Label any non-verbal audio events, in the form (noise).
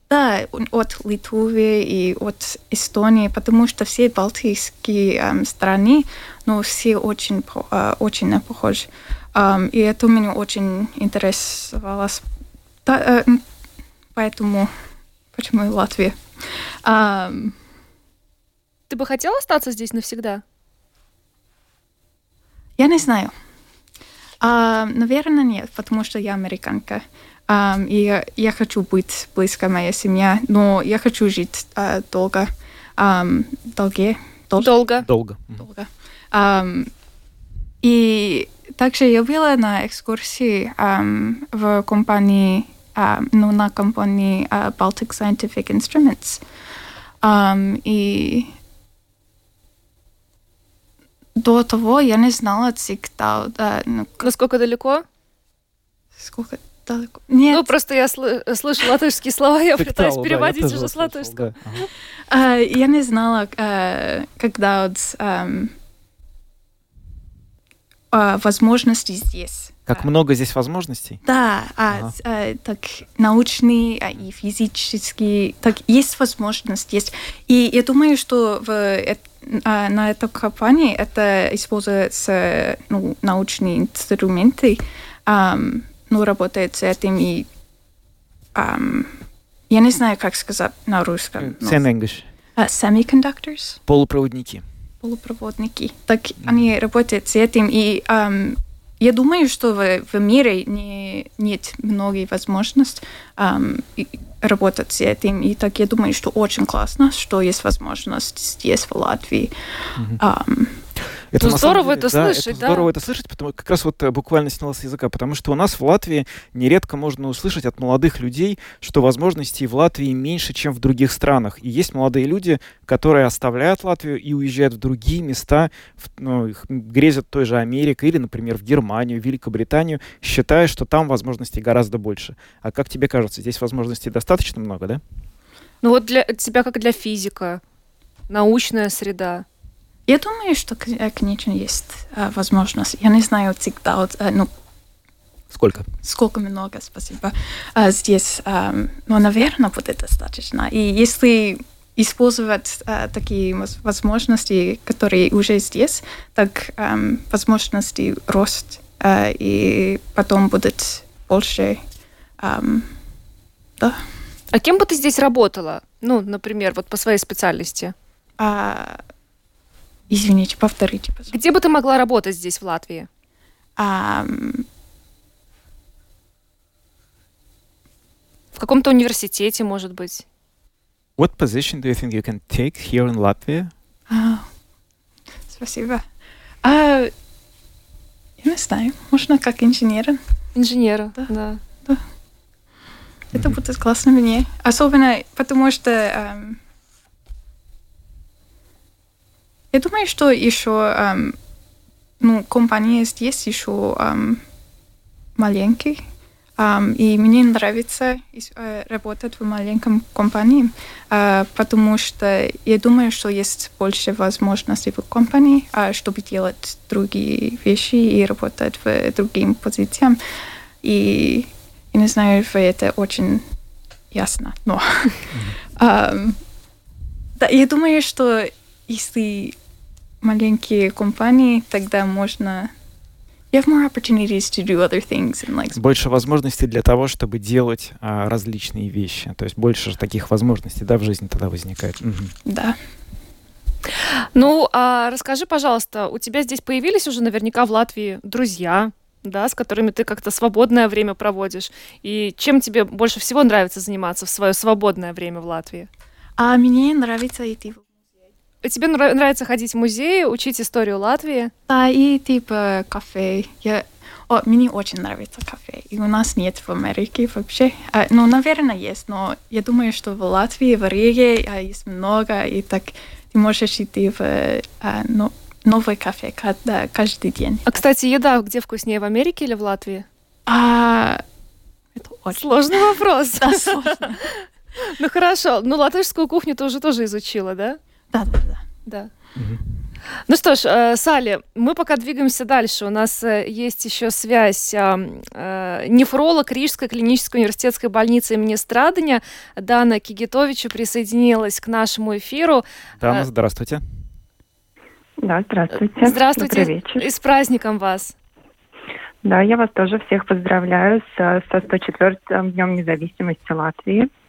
Да, от Литвы и от Эстонии, потому что все балтийские эм, страны, ну, все очень, э, очень похожи. Um, и это меня очень интересовало. Да, э, поэтому Почему и Латвия? А, Ты бы хотела остаться здесь навсегда? Я не знаю. А, наверное, нет, потому что я американка. Um, и я, я хочу быть близко моей семье, но я хочу жить uh, долго. Um, долге, дол- долго. Долго. Долго. Um, и также я была на экскурсии um, в компании um, ну, на компании uh, Baltic Scientific Instruments. Um, и до того я не знала всегда. Да, ну, Насколько далеко? Сколько далеко? Нет. Ну, просто я сл- слышу латышские слова, я пытаюсь переводить да, уже с латышского. Да. Uh, я не знала, uh, когда вот, um, uh, возможности здесь. Как много здесь возможностей? Да, ага. а, так научные а, и физические, так есть возможность, есть. И я думаю, что в, а, на этой компании это используются ну, научные инструменты, а, ну, работает с этим и а, я не знаю, как сказать на русском. Same English. Uh, semiconductors. Полупроводники. Полупроводники. Так они работают с этим и um, я думаю, что в, в мире не, нет многих возможностей um, работать с этим. И так я думаю, что очень классно, что есть возможность здесь, в Латвии. Mm-hmm. Um, это ну, здорово деле, это да, слышать, это да? Здорово это слышать, потому как раз вот э, буквально сняла с языка, потому что у нас в Латвии нередко можно услышать от молодых людей, что возможностей в Латвии меньше, чем в других странах. И есть молодые люди, которые оставляют Латвию и уезжают в другие места, в, ну, грезят той же Америкой или, например, в Германию, Великобританию, считая, что там возможностей гораздо больше. А как тебе кажется, здесь возможностей достаточно много, да? Ну вот для тебя, как для физика, научная среда. Я думаю, что, конечно, есть э, возможность. Я не знаю всегда, э, ну, Сколько? Сколько много, спасибо. Э, здесь, э, ну, наверное, будет достаточно. И если использовать э, такие возможности, которые уже здесь, так э, возможности рост, э, и потом будет больше. Э, да. А кем бы ты здесь работала? Ну, например, вот по своей специальности? А, извините, повторите, пожалуйста. Где бы ты могла работать здесь, в Латвии? А, В каком-то университете, может быть? What position do you think you can take here in Latvia? а, спасибо. А, я не знаю, можно как инженера. Инженера, Да. да. Это будет классно мне. Особенно потому что эм, я думаю, что еще эм, ну, компания здесь еще эм, маленький. эм, и мне нравится э, работать в маленьком компании, э, потому что я думаю, что есть больше возможностей в компании, э, чтобы делать другие вещи и работать в другим позициям. И я не знаю, это очень ясно, но (laughs) ам, да, я думаю, что если маленькие компании, тогда можно you have more opportunities to do other things and like Больше возможностей для того, чтобы делать а, различные вещи. То есть больше же таких возможностей, да, в жизни тогда возникает. Мгм. да. Ну, а расскажи, пожалуйста, у тебя здесь появились уже наверняка в Латвии друзья, да, с которыми ты как-то свободное время проводишь? И чем тебе больше всего нравится заниматься в свое свободное время в Латвии? А мне нравится идти в Тебе нра- нравится ходить в музеи, учить историю Латвии? да, и типа кафе. Я... О, мне очень нравится кафе. И у нас нет в Америке вообще. А, ну, наверное, есть, но я думаю, что в Латвии, в Риге а, есть много, и так ты можешь идти в а, ну, новый кафе каждый, каждый день. А, кстати, еда где вкуснее, в Америке или в Латвии? А, это очень Сложный вопрос. (laughs) да, сложно. (laughs) Ну хорошо, ну латышскую кухню ты уже тоже изучила, да? Да, да, да. Да. Мгм. Ну что ж, э, Салли, мы пока двигаемся дальше. У нас э, есть еще связь э, нефролог Рижской клинической университетской больницы имени Страдания Дана Кигитовича присоединилась к нашему эфиру. Дана, здравствуйте. Да, здравствуйте. Здравствуйте, Добрый вечер. и с праздником вас. Да, я вас тоже всех поздравляю со 104-м Днем независимости Латвии.